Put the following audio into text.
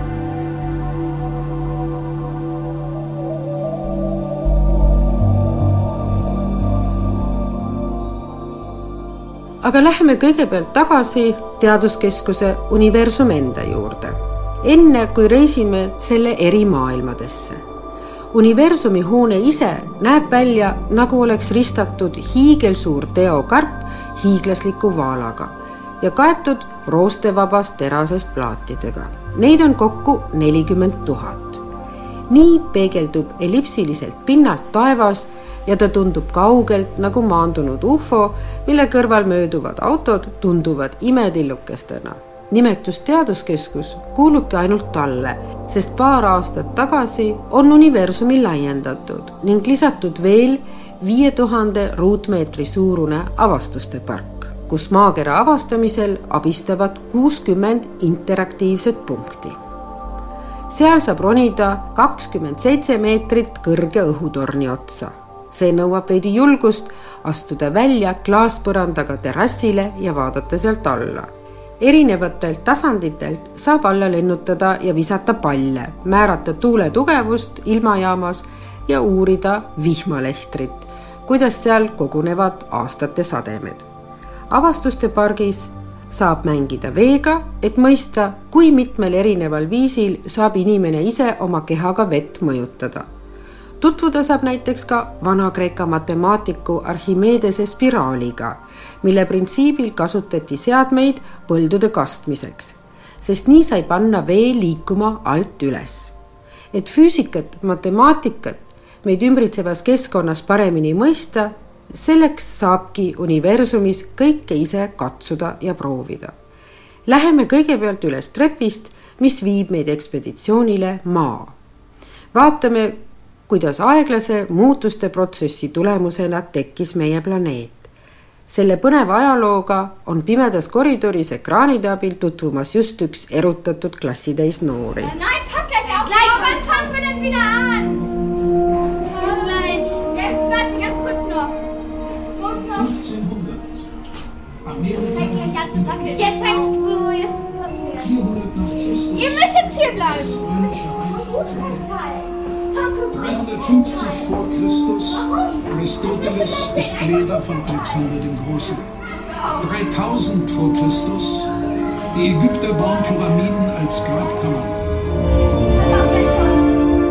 aga läheme kõigepealt tagasi Teaduskeskuse universum enda juurde, enne kui reisime selle eri maailmadesse. universumi hoone ise näeb välja, nagu oleks ristatud hiigelsuur teokarp hiiglasliku vaalaga ja kaetud roostevabast terasest plaatidega. Neid on kokku nelikümmend tuhat. nii peegeldub ellipsiliselt pinnalt taevas ja ta tundub kaugelt nagu maandunud ufo, mille kõrval mööduvad autod tunduvad imetillukestena. nimetus Teaduskeskus kuulubki ainult talle, sest paar aastat tagasi on universumi laiendatud ning lisatud veel viie tuhande ruutmeetri suurune avastuste park, kus maakera avastamisel abistavad kuuskümmend interaktiivset punkti seal saab ronida kakskümmend seitse meetrit kõrge õhutorni otsa see nõuab veidi julgust astuda välja klaaspõrandaga terrassile ja vaadata sealt alla. erinevatelt tasanditelt saab alla lennutada ja visata palle, määrata tuule tugevust ilmajaamas ja uurida vihmalehtrit, kuidas seal kogunevad aastate sademed. avastuste pargis saab mängida veega, et mõista, kui mitmel erineval viisil saab inimene ise oma kehaga vett mõjutada tutvuda saab näiteks ka Vana-Kreeka matemaatiku Archimedese spiraaliga, mille printsiibil kasutati seadmeid põldude kastmiseks, sest nii sai panna vee liikuma alt üles. et füüsikat, matemaatikat meid ümbritsevas keskkonnas paremini mõista, selleks saabki universumis kõike ise katsuda ja proovida. Läheme kõigepealt üles trepist, mis viib meid ekspeditsioonile Maa. vaatame kuidas aeglase muutuste protsessi tulemusena tekkis meie planeet. selle põneva ajalooga on pimedas koridoris ekraanide abil tutvumas just üks erutatud klassitäis noori. Jetzt fängst du, jetzt passiert. Ihr müsst jetzt hier bleiben. 350 vor Christus. Aristoteles ist Lehrer von Alexander dem Großen. 3000 vor Christus. Die Ägypter bauen Pyramiden als Grabkammern.